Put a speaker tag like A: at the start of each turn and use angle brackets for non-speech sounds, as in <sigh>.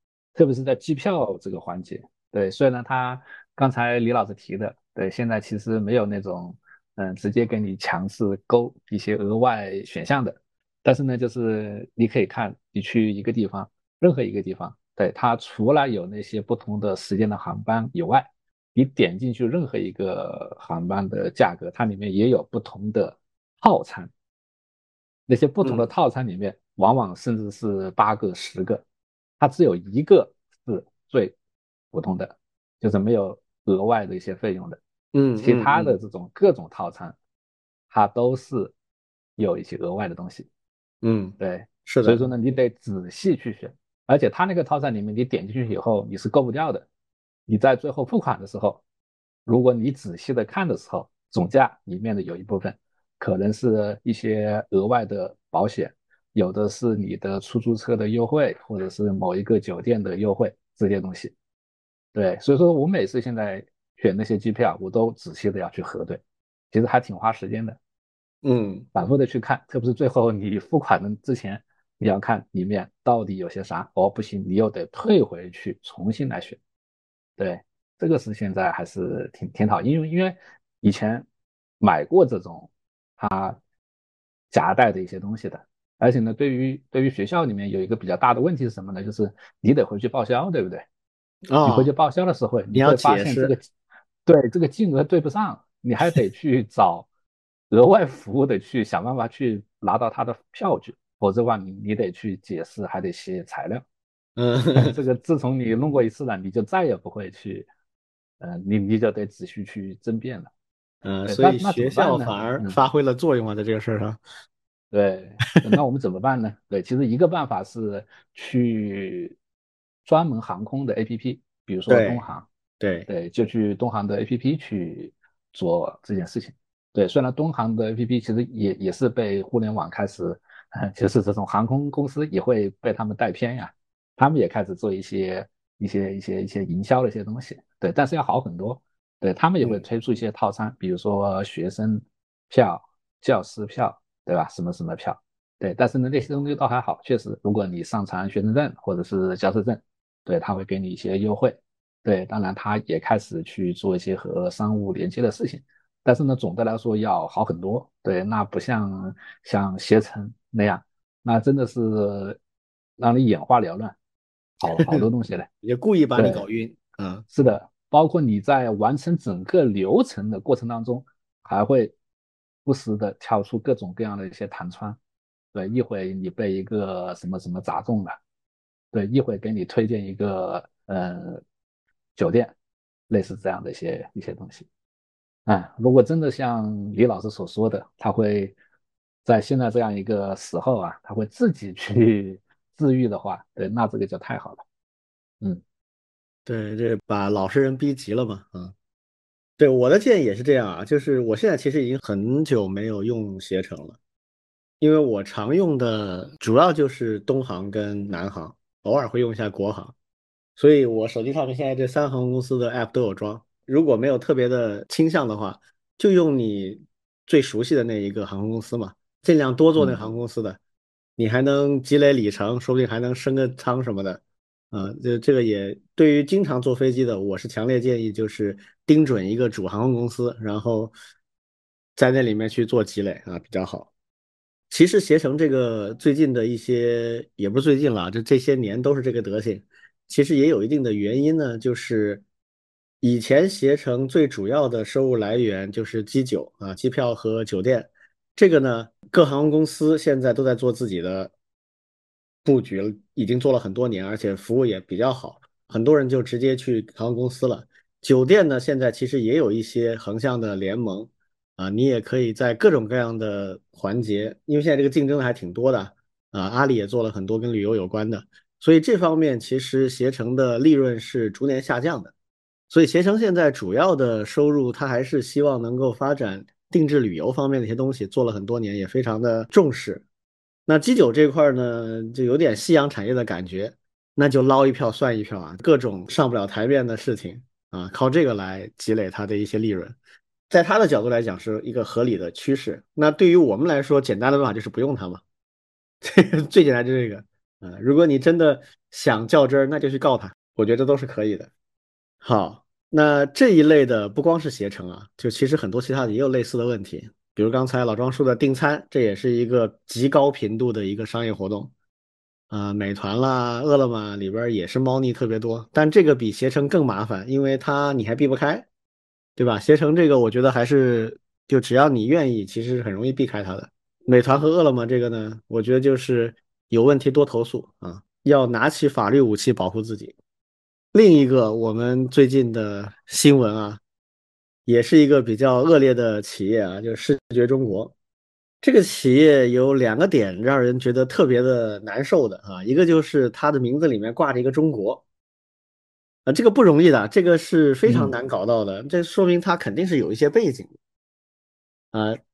A: 特别是在机票这个环节，对，虽然他刚才李老师提的，对，现在其实没有那种嗯直接给你强制勾一些额外选项的，但是呢，就是你可以看你去一个地方，任何一个地方，对，它除了有那些不同的时间的航班以外，你点进去任何一个航班的价格，它里面也有不同的套餐，那些不同的
B: 嗯
A: 套餐里面，往往甚至是八个、十个。它只有一个是最普通的，就是没有额外的一些费用的，
B: 嗯，
A: 其他的
B: 嗯
A: 这种各种套餐，它都是有一些额外的东西。
B: 嗯，
A: 对，
B: 是的，
A: 所以说呢，你得仔细去选，而且它那个套餐里面，你点进去以后你是购不掉的。你在最后付款的时候，如果你仔细的看的时候，总价里面的有一部分可能是一些额外的保险，有的是你的出租车的优惠，或者是某一个酒店的优惠这些东西。对，所以说我每次现在选那些机票，我都仔细的要去核对，其实还挺花时间的。
B: 嗯
A: 反复的去看，特别是最后你付款的之前，你要看里面到底有些啥。哦，不行，你又得退回去重新来选。对，这个是现在还是挺挺讨厌，因为因为以前买过这种它夹带的一些东西的，而且呢，对于对于学校里面有一个比较大的问题是什么呢？就是你得回去报销，对不对？你回去
B: 哦，
A: 报销的时候，
B: 你要
A: 会发
B: 解
A: 现这个
B: 释，
A: 对这个金额对不上，你还得去找额外服务的去想办法去拿到他的票据，否则的话你你得去解释，还得写材料。<laughs>
B: 嗯
A: 这个自从你弄过一次了，你就再也不会去，呃，你你就得仔细去争辩了。
B: 嗯，所以学？校反而
A: 嗯。
B: 发挥了作用啊，在这个事儿上。
A: 对，那我们怎么办呢？对，其实一个办法是去专门航空的 APP，比如说东航，
B: 对，
A: 对，就去东航的 APP 去做这件事情。对，虽然东航的 APP 其实也也是被互联网开始，呃 <laughs> 就是这种航空公司也会被他们带偏呀，他们也开始做一些一些一些一些营销的一些东西。对，但是要好很多。对，他们也会
B: 嗯
A: 推出一些套餐，比如说学生票、教师票，对吧？什么什么票，对。但是呢，那些东西倒还好，确实，如果你上传学生证或者是教师证，对，他会给你一些优惠。对，当然他也开始去做一些和商务连接的事情，但是呢，总的来说要好很多。对，那不像像携程那样，那真的是让你眼花缭乱，好好多东西嘞，<laughs>
B: 也故意把你搞晕。嗯，
A: 是的，包括你在完成整个流程的过程当中，还会不时的跳出各种各样的一些弹窗。对，一会你被一个什么什么砸中了，对，一会给你推荐一个呃酒店，类似这样的一些一些东西。啊，如果真的像李老师所说的，他会在现在这样一个时候啊，他会自己去 <laughs> 治愈的话，对，那这个就太好了。嗯。
B: 对，这把老实人逼急了嘛。啊，对，我的建议也是这样啊，就是我现在其实已经很久没有用携程了，因为我常用的主要就是东航跟南航，偶尔会用一下国航，所以我手机上面现在这三航公司的 app 都有装。如果没有特别的倾向的话，就用你最熟悉的那一个航空公司嘛，尽量多做那航空公司的，你还能积累里程，说不定还能升个舱什么的。啊，这这个也对于经常坐飞机的，我是强烈建议，就是盯准一个主航空公司，然后在那里面去做积累啊，比较好。其实携程这个最近的一些，也不是最近了，这这些年都是这个德行。其实也有一定的原因呢，就是以前携程最主要的收入来源就是机酒啊，机票和酒店。这个呢，各航空公司现在都在做自己的。布局，已经做了很多年，而且服务也比较好，很多人就直接去航空公司了。酒店呢，现在其实也有一些横向的联盟啊，你也可以在各种各样的环节，因为现在这个竞争还挺多的啊。阿里也做了很多跟旅游有关的，所以这方面其实携程的利润是逐年下降的。所以携程现在主要的收入，它还是希望能够发展定制旅游方面的一些东西，做了很多年，也非常的重视。那基酒这块呢，就有点夕阳产业的感觉，那就捞一票算一票啊，各种上不了台面的事情啊，靠这个来积累它的一些利润，在他的角度来讲是一个合理的趋势。那对于我们来说，简单的办法就是不用它嘛，<laughs> 最简单就这个。啊，如果你真的想较真儿，那就去告他，我觉得都是可以的。好，那这一类的不光是携程啊，就其实很多其他的也有类似的问题。比如刚才老庄说的订餐，这也是一个极高频度的一个商业活动，啊，美团啦、饿了么里边也是猫腻特别多，但这个比携程更麻烦，因为它你还避不开，对吧？携程这个我觉得还是就只要你愿意，其实很容易避开它的。美团和饿了么这个呢，我觉得就是有问题多投诉啊，要拿起法律武器保护自己。另一个我们最近的新闻啊。也是一个比较恶劣的企业啊，就是视觉中国。这个企业有两个点让人觉得特别的难受的啊，一个就是它的名字里面挂着一个中国，啊，这个不容易的，这个是非常难搞到的，这说明它肯定是有一些背景，啊，